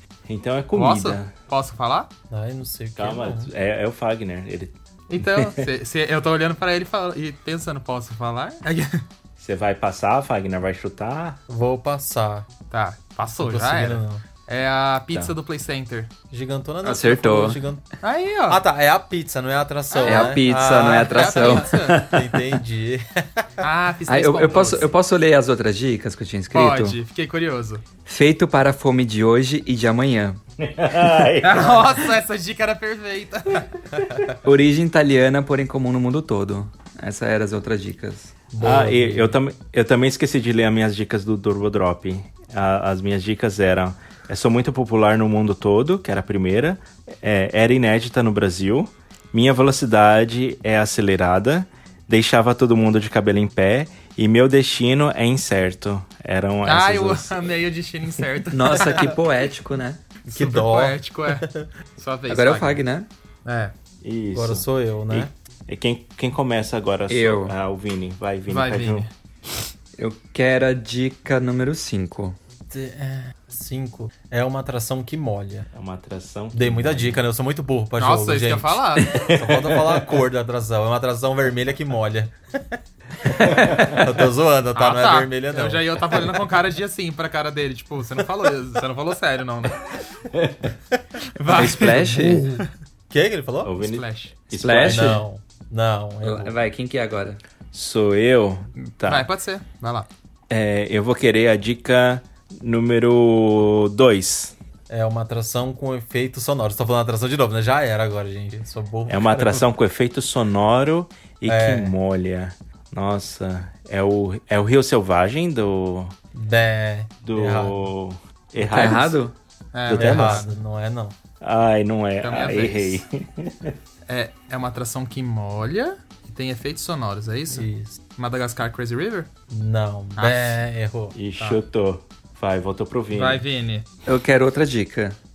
Então é Posso? comida. Posso falar? Ai, não sei o que. Calma, é, não. é, é o Fagner. Ele, Então, se- se- eu tô olhando pra ele e fal- e pensando, posso falar? você vai passar, Fagner vai chutar. Vou passar. Tá, passou, Não tô já conseguindo, era. não. É a pizza Tá. do Play Center. Gigantona não. Acertou. você falou gigan- Aí, ó. Ah, tá. É a pizza, não é a atração. É a né? pizza, Ah, não é a é a atração. pizza. Entendi. Ah, fiz Ah, três eu, eu pontos. posso, eu posso ler as outras dicas que eu tinha escrito? Pode, fiquei curioso. Feito para a fome de hoje e de amanhã. Ai. Ah. Nossa, essa dica era perfeita. Origem italiana, porém comum no mundo todo. Essa eram as outras dicas. Boa, Ah, e eu, tam eu também esqueci de ler as minhas dicas do Turbo Drop. A- as minhas dicas eram: é, sou muito popular no mundo todo, que era a primeira, é, era inédita no Brasil, minha velocidade é acelerada, deixava todo mundo de cabelo em pé e meu destino é incerto. Eram essas. Ah, eu as- amei o destino incerto. Nossa, que poético, né? que Super dó. poético, é. Sua vez. Agora é o Fag, Fagner. né? É. Isso. Agora sou eu, né? E quem, quem começa agora? sou- Eu. Ah, o Vini. Vai, Vini. Vai, pede Vini. um. Eu quero a dica número 5. 5. É uma atração que molha. É uma atração. Dei muita dica, né? Eu sou muito burro pra Nossa, jogo, isso gente. que eu ia falar. Só falta falar a cor da atração. É uma atração vermelha que molha. eu tô zoando, tá? Ah, não é vermelha, não. Eu já ia- eu tava olhando com cara de assim pra cara dele. Tipo, você não falou, você não falou sério, não, né? É Vai. Splash? Quem que ele falou? O Vini... Splash. Splash? Não, não. eu- Vai, quem que é agora? Sou eu? Tá. Vai, pode ser. Vai lá. É, eu vou querer a dica número 2. É uma atração com efeito sonoro. Estou falando atração de novo, né? Já era agora, gente. Eu sou burro. É uma atração com efeito sonoro e É. que molha. Nossa, é o, é o Rio Selvagem do. Bé. do... Errado. Errado. Tá errado? É, Do mas- Telas? Errado, não é não. Ai, não é. Então é minha Ai, errei. vez. é, é uma atração que molha e tem efeitos sonoros, é isso? Isso. Madagascar Crazy River? Não. Bé, errou. E chutou. Vai, voltou pro Vini. Vai, Vini. Eu quero outra dica.